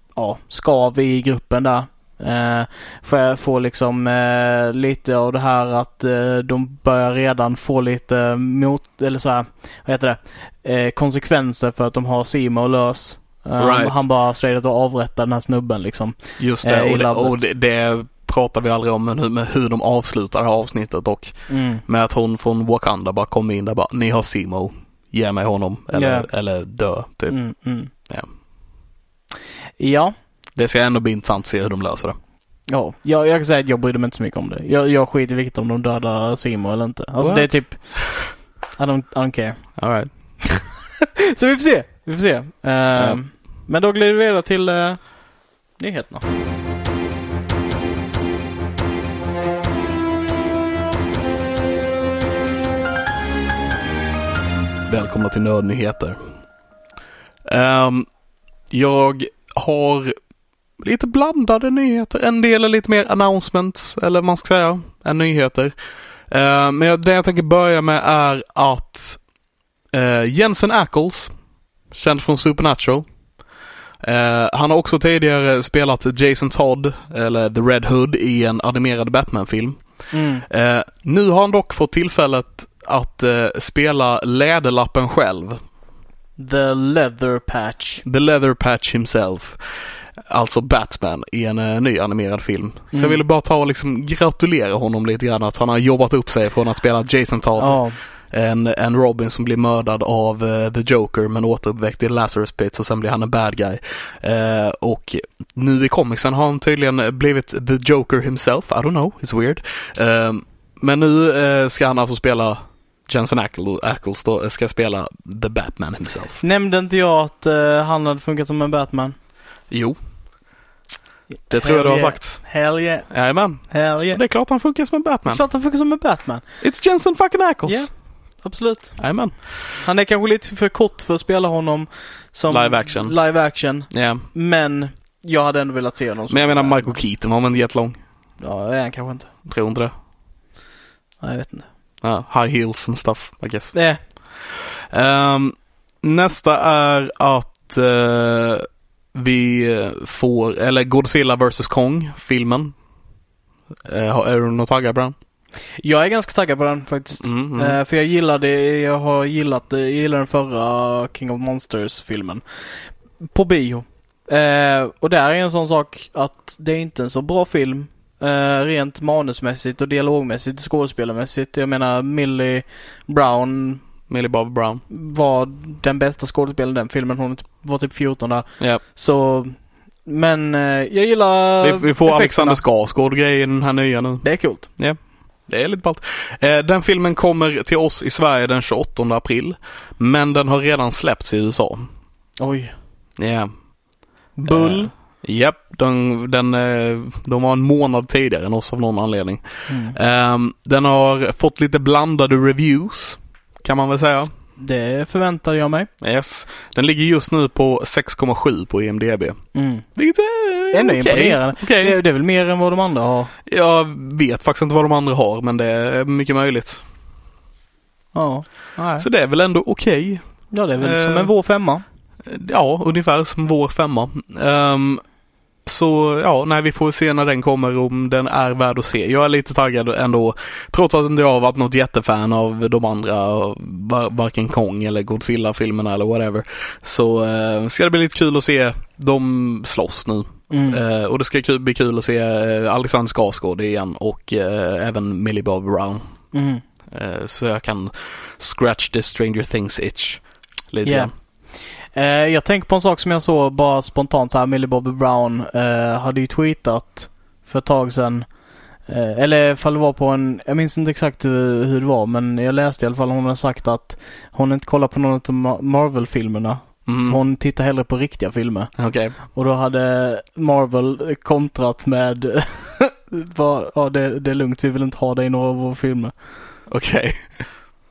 ja, skav i gruppen där. Eh, för jag får liksom eh, lite av det här att eh, de börjar redan få lite mot, eller så här, vad heter det, eh, konsekvenser för att de har Seymour lös. Eh, Right. Han bara straight och avrättar den här snubben liksom. Just eh, det, i och, det, labbet. och det, det pratar vi aldrig om men hur, men hur de avslutar det här avsnittet och Mm. med att hon från Wakanda bara kom in där bara ni har Simo, ge mig honom eller, Ja. eller dö typ. Mm, mm. Ja. Ja. Det ska ändå bli intressant att se hur de löser det. Ja, jag, jag kan säga att jag brydde mig inte så mycket om det. Jag, jag skiter i vilket om de dödar Seymour eller inte. Alltså What? det är typ... I don't, I don't care. All right. Så vi får se. Vi får se. Ehm, Men då glider vi vidare till eh, nyheterna. Välkomna till Nödnyheter. Ehm, jag har lite blandade nyheter. En del är lite mer announcements, eller vad man ska säga, än nyheter. Ehm, men jag- det jag tänker börja med är att eh, Jensen Ackles, känd från Supernatural, eh, han har också tidigare spelat Jason Todd, eller The Red Hood, i en animerad Batman-film. Mm. Eh, nu har han dock fått tillfället att eh, spela Läderlappen själv. The Leather Patch. The Leather Patch himself. Alltså Batman i en eh, ny animerad film. Så jag Mm. ville bara ta och liksom gratulera honom lite grann att han har jobbat upp sig från att spela Jason Todd, Ja. en, en Robin som blir mördad av eh, The Joker men återuppväckt i Lazarus Pit och sen blir han en bad guy. Eh, och nu i comicsen har han tydligen blivit The Joker himself, I don't know, it's weird. Eh, men nu eh, ska han alltså spela Jensen Ackles, Ackles då, eh, ska spela The Batman himself. Nämnde inte jag att eh, han hade funkat som en Batman? Jo, det tror jag du har Hell yeah. sagt. Hell yeah. Jajamän. Hell yeah. Det är klart han funkar som en Batman. Klart han funkar som en Batman. It's Jensen fucking Ackles. Ja. Absolut. Jajamän. Han är kanske lite för kort för att spela honom som Live action. live action. Ja. Men jag hade ändå velat se honom som Men jag menar Batman. Michael Keaton var väl inte jättelång? Ja, det är han kanske inte. Tror inte det. Nej, jag vet inte. Ja, high heels and stuff, I guess. Eh, Ehm, nästa är att eh, vi eh, får, eller Godzilla vs Kong, filmen. Eh, har- är du något taggad på den? jag är ganska taggad på den faktiskt. Mm, mm. Eh, för jag gillade, jag har gillat, jag gillade den förra King of Monsters-filmen. På bio. Eh, och där är en sån sak att det är inte en så bra film. Eh, rent manusmässigt och dialogmässigt, skådespelarmässigt. Jag menar Millie Brown Millie Bobby Brown. var den bästa skådespelaren i den filmen. Hon var typ 14 där. Ja. Så, men eh, jag gillar Vi, vi får effekterna. Alexander Skarsgård-grejen i den här nya nu. Det är kul. Det är lite ballt. Eh, den filmen kommer till oss i Sverige den 28 april. Men den har redan släppts i USA. Oj. Ja. Bull. Eh, Japp, den, den, eh, de var en månad tidigare än oss av någon anledning. Mm. Ehm, den har fått lite blandade reviews, kan man väl säga. Det förväntade jag mig. Yes. Den ligger just nu på 6,7 på IMDB. Mm. Vilket är Ändå okej. imponerande. Okej. Det, det är väl mer än vad de andra har. Jag vet faktiskt inte vad de andra har, men det är mycket möjligt. Ja. Nej. Så det är väl ändå okej. ja, det är väl eh, som en vår femma. Ja, ungefär som vår femma. Ehm, så ja, nej vi får se när den kommer om den är värd att se. Jag är lite taggad ändå. Trots att inte jag har varit något jättefan av de andra, var- varken Kong eller Godzilla-filmerna eller whatever. Så eh, ska det bli lite kul att se dem slåss nu. Mm. Eh, och det ska kul, bli kul att se eh, Alexander Skarsgård igen och eh, även Millie Bob Brown. Mm. Eh, så jag kan scratch the Stranger Things itch. Lite Yeah. grann. Eh, jag tänker på en sak som jag såg bara spontant så här. Millie Bobby Brown eh, hade ju tweetat för ett tag sedan. Eh, eller ifall det var på en, jag minns inte exakt hur, hur det var men jag läste i alla fall hon har sagt att hon inte kollar på någon av Ma- Marvel-filmerna. Mm. Hon tittar hellre på riktiga filmer. Okej. Och då hade Marvel kontrat med bara, ja det, det är lugnt, vi vill inte ha dig i några av våra filmer. Okej.